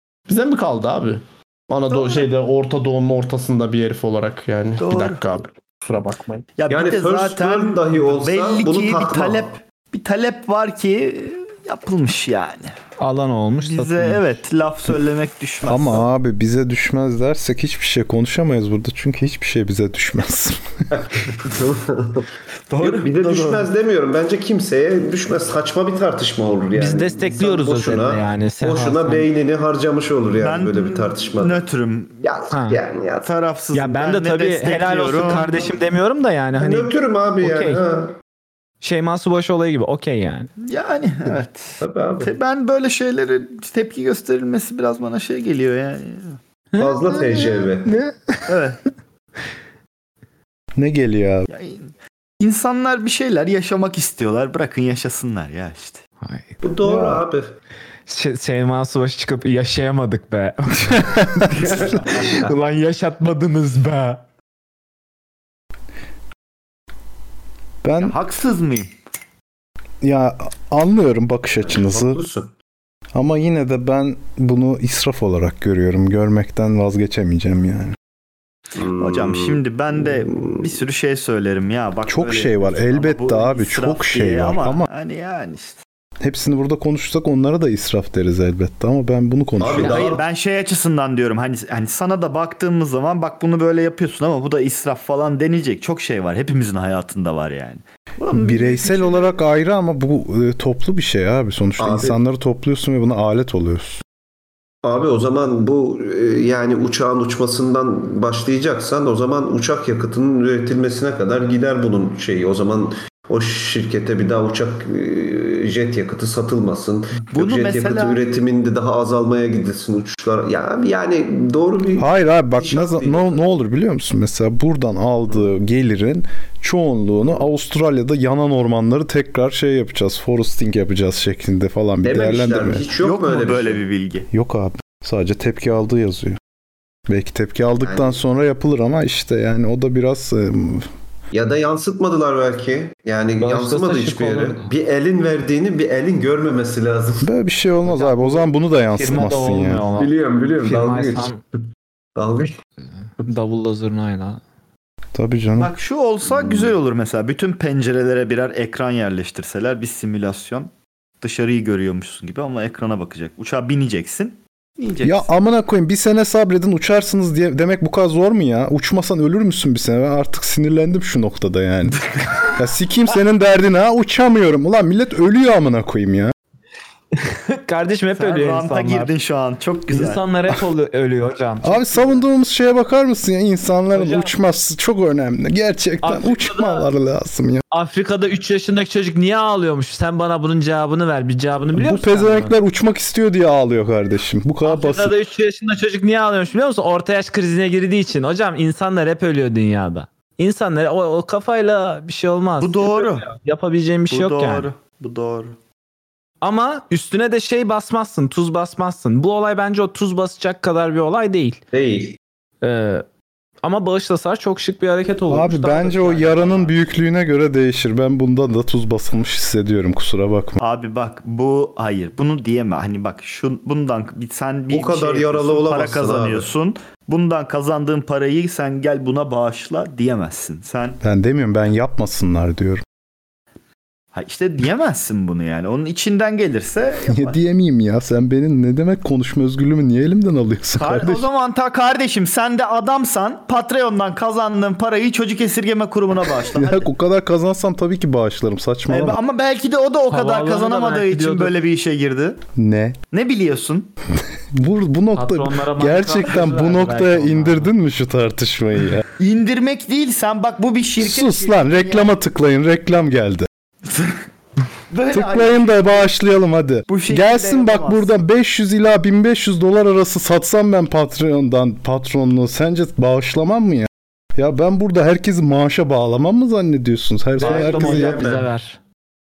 Bize mi kaldı abi? Anadolu şeyde Orta Doğu'nun ortasında bir herif olarak yani. Doğru. Bir dakika abi. Kusura bakmayın. Ya Yani bir de first zaten world dahi olsa belli bunu ki bir takma. talep bir talep var ki yapılmış yani. alan olmuş. Bize satılmış. evet laf söylemek düşmez. Ama abi bize düşmez dersek hiçbir şey konuşamayız burada. Çünkü hiçbir şey bize düşmez. Yok, bir de düşmez demiyorum. Bence kimseye düşmez. Saçma bir tartışma olur yani. Biz destekliyoruz İnsan özetle yani. Sen boşuna Hasan. beynini harcamış olur yani Ben böyle bir tartışma. Nötrüm. Yazık Ha. yani yazık. Tarafsız. Ya ben de tabii helal olsun kardeşim demiyorum da yani hani Nötrüm abi Okey. yani. Ha. Şeyma Subaşı olayı gibi okey yani. Yani evet. Tabii abi. Te- Ben böyle şeylere tepki gösterilmesi biraz bana şey geliyor yani. Fazla tecrübe. Evet. ne geliyor abi? Ya, in- insanlar bir şeyler yaşamak istiyorlar. Bırakın yaşasınlar ya işte. Hayır. Bu doğru Ya. abi. Şey, Şeyma Subaşı çıkıp yaşayamadık be. Ulan yaşatmadınız be. Ben Ya, haksız mıyım? ya anlıyorum bakış açınızı Haklısın. ama yine de ben bunu israf olarak görüyorum. Görmekten vazgeçemeyeceğim yani. Hocam Hmm. şimdi ben de bir sürü şey söylerim ya. Bak Çok böyle şey var, yapıyorsun ama elbette bu abi, israf çok şey diye var ama- hani yani işte. Hepsini burada konuşsak onlara da israf deriz elbette ama ben bunu konuşuyorum. Abi daha- Hayır ben şey açısından diyorum hani hani sana da baktığımız zaman bak bunu böyle yapıyorsun ama bu da israf falan denilecek çok şey var. Hepimizin hayatında var yani. Ulan bir- Bireysel olarak ayrı ama bu e, toplu bir şey abi. Sonuçta şey Abi- insanları topluyorsun ve buna alet oluyorsun. Abi o zaman bu e, yani uçağın uçmasından başlayacaksan o zaman uçak yakıtının üretilmesine kadar gider bunun şeyi. O zaman o şirkete bir daha uçak e, jet yakıtı satılmasın. Bunu Yok, jet mesela- yakıtı üretiminde daha azalmaya gidilsin uçuşlar. Ya yani doğru bir Hayır abi bak İnşaat ne, değil. ne, ne olur biliyor musun? Mesela buradan aldığı gelirin çoğunluğunu Avustralya'da yanan ormanları tekrar şey yapacağız. Foresting yapacağız şeklinde falan bir dememişler. değerlendirme. mi? Hiç yok, yok, mu böyle, bir şey? bir bilgi? Yok abi. Sadece tepki aldığı yazıyor. Belki tepki aldıktan Yani- sonra yapılır ama işte yani o da biraz e, Ya da yansıtmadılar belki. Yani Başta yansımadı saçık hiçbir yere. olmadı. Bir elin verdiğini bir elin görmemesi lazım. böyle bir şey olmaz abi. O zaman bunu da Firma da yansıtmazsın olmuyor yani. ama. Biliyorum biliyorum. Dalga Firma geç. Hasan Dalga geç. davulla zurnayla. Tabii canım. Bak şu olsa Hmm. güzel olur mesela. Bütün pencerelere birer ekran yerleştirseler bir simülasyon. Dışarıyı görüyormuşsun gibi ama ekrana bakacak. Uçağa bineceksin. ineceksin. Ya amına koyayım bir sene sabredin uçarsınız diye demek bu kadar zor mu ya? Uçmasan ölür müsün bir sene? Ben artık sinirlendim şu noktada yani. ya sikeyim senin derdin ha uçamıyorum. Ulan millet ölüyor amına koyayım ya. Kardeşim hep Sen ölüyor ranta insanlar. girdin şu an. Çok güzel. İnsanlar hep olu- ölüyor hocam. Abi savunduğumuz şeye bakar mısın ya? İnsanların Hocam- uçması çok önemli. Gerçekten Afrika'da- uçmaları lazım ya. Afrika'da 3 yaşındaki çocuk niye ağlıyormuş? Sen bana bunun cevabını ver. Bir cevabını biliyor Bu musun? sen bunun? pezevenkler uçmak istiyor diye ağlıyor kardeşim. Bu kadar basit. Afrika'da 3 yaşında çocuk niye ağlıyormuş biliyor musun? Orta yaş krizine girdiği için. Hocam insanlar hep ölüyor dünyada. İnsanlar o, o kafayla bir şey olmaz. Bu doğru. Yapabileceğim bir şey Bu yok doğru. yani. Bu doğru. Ama üstüne de şey basmazsın, tuz basmazsın. Bu olay bence o tuz basacak kadar bir olay değil. Değil. Ee, ama bağışlasalar çok şık bir hareket olur. Abi bence o yaranın büyüklüğüne göre değişir. Ben bundan da tuz basılmış hissediyorum kusura bakma. Abi bak bu hayır bunu diyeme. Hani bak şu bundan bir sen bir O kadar yaralı şey yapıyorsun, para olamazsın abi. kazanıyorsun. Bundan kazandığın parayı sen gel buna bağışla diyemezsin. Sen Ben demiyorum ben yapmasınlar diyorum. ha işte diyemezsin bunu yani. Onun içinden gelirse Ya diyemeyeyim ya sen benim ne demek konuşma özgürlüğümü niye elimden alıyorsun Kar- o kardeşim? zaman ta kardeşim sen de adamsan Patreon'dan kazandığın parayı çocuk esirgeme kurumuna bağışla. Ya Hadi. o kadar kazansam tabii ki bağışlarım E, saçmalama. ama belki de o da o kadar Havaalanı da kazanamadığı belki için diyordur. böyle bir işe girdi. Ne? Ne biliyorsun? Bu, bu nokta Patronlara banka gerçekten verdi bu belki noktaya onlar. indirdin mi şu tartışmayı ya? İndirmek değil sen bak bu bir şirket. Sus lan reklama tıklayın reklam geldi. Böyle Tıklayın da bağışlayalım hadi. Bu şekilde Gelsin bak yapamazsın. burada 500 ila 1500 dolar arası satsam ben Patreon'dan patronluğu sence bağışlamam mı ya? Ya ben burada herkesi maaşa bağlamam mı zannediyorsunuz? Her sene herkese hocam. yap- bize ver.